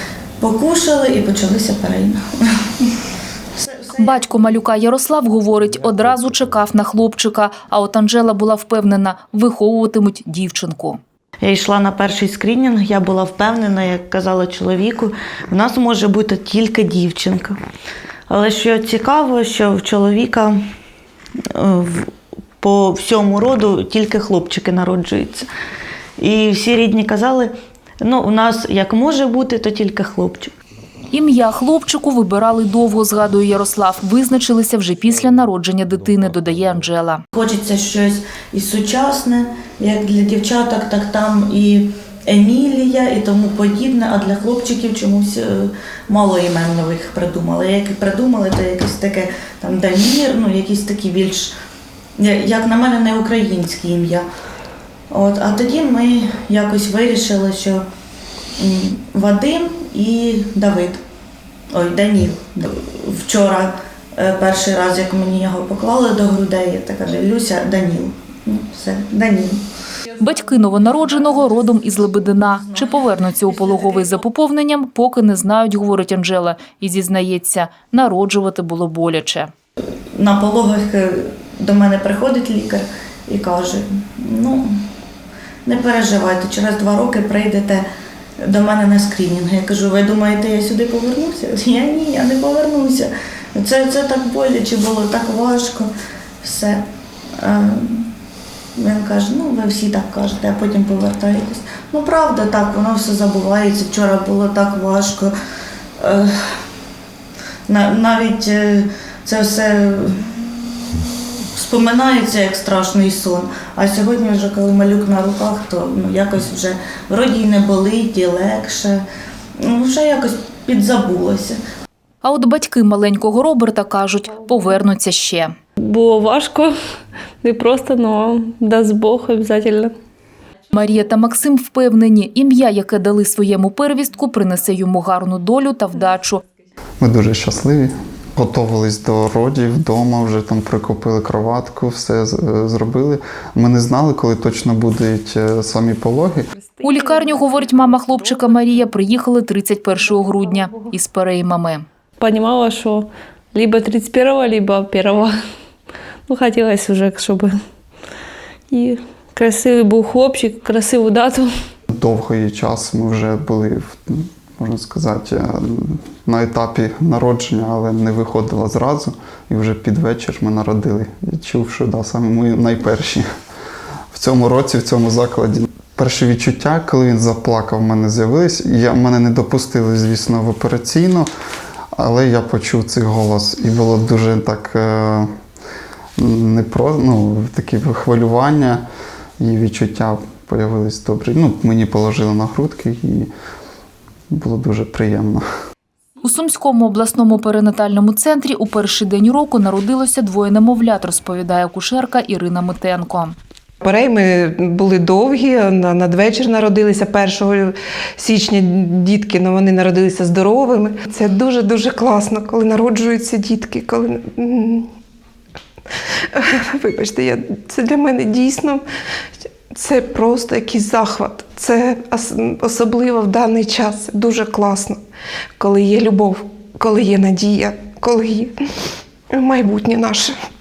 покушали і почалися перейми. Батько малюка Ярослав говорить, одразу чекав на хлопчика. А от Анжела була впевнена, виховуватимуть дівчинку. Я йшла на перший скринінг, я була впевнена, як казала чоловіку, в нас може бути тільки дівчинка. Але що цікаво, що в чоловіка е, по всьому роду тільки хлопчики народжуються. І всі рідні казали, ну, у нас як може бути, то тільки хлопчик. Ім'я хлопчику вибирали довго, згадує Ярослав. Визначилися вже після народження дитини, додає Анжела. Хочеться щось і сучасне, як для дівчаток, так там і Емілія, і тому подібне. А для хлопчиків чомусь е, мало імен нових придумали. Як придумали, то якесь таке там Дамір, ну якісь такі більш, як на мене, не українські ім'я. От, а тоді ми якось вирішили, що Вадим і Давид. Ой, Даніл. Вчора е, перший раз, як мені його поклали до грудей, та каже, Люся, Даніл. Ну, все, Даніл. Батьки новонародженого родом із Лебедина. Чи повернуться у пологовий за поповненням, поки не знають, говорить Анжела. І зізнається, народжувати було боляче. На пологах е, до мене приходить лікар і каже: ну, не переживайте, через два роки прийдете до мене на скринінг. Я кажу, ви думаєте, я сюди повернуся? Я ні, я не повернуся. Це, це так боляче було, так важко. Все. Він каже, ну ви всі так кажете, а потім повертаєтесь. Ну правда, так, воно все забувається. Вчора було так важко. Навіть е, це все споминається як страшний сон. А сьогодні, вже коли малюк на руках, то ну, якось вже вроді й не болить, і легше. Ну, вже якось підзабулося. А от батьки маленького Роберта кажуть, повернуться ще. Було важко, не просто, але дасть Бог обов'язково. Марія та Максим впевнені, ім'я, яке дали своєму первістку, принесе йому гарну долю та вдачу. Ми дуже щасливі. Готувались до родів вдома, вже там прикупили кроватку, все зробили. Ми не знали, коли точно будуть е, самі пологи. У лікарню, говорить мама хлопчика Марія, приїхали 31 грудня із переймами. Понимала, що либо 31-го, либо 1-го. Ну, хотілося вже, щоб і красивий був хлопчик, красиву дату. Довгий час ми вже були, можна сказати, на етапі народження, але не виходило зразу. І вже під вечір ми народили. Я чув, що да, саме ми найперші в цьому році, в цьому закладі. Перші відчуття, коли він заплакав, в мене з'явились. Я, мене не допустили, звісно, в операційну, але я почув цей голос. І було дуже так е, не про, ну, такі хвилювання і відчуття появились добрі. Ну, мені положили на грудки і було дуже приємно. У Сумському обласному перинатальному центрі у перший день року народилося двоє немовлят, розповідає кушерка Ірина Митенко. Перейми були довгі, на надвечір народилися 1 січня дітки, але вони народилися здоровими. Це дуже-дуже класно, коли народжуються дітки. Коли... Вибачте, я... це для мене дійсно це просто якийсь захват. Це особливо в даний час. Дуже класно, коли є любов, коли є надія, коли є майбутнє наше.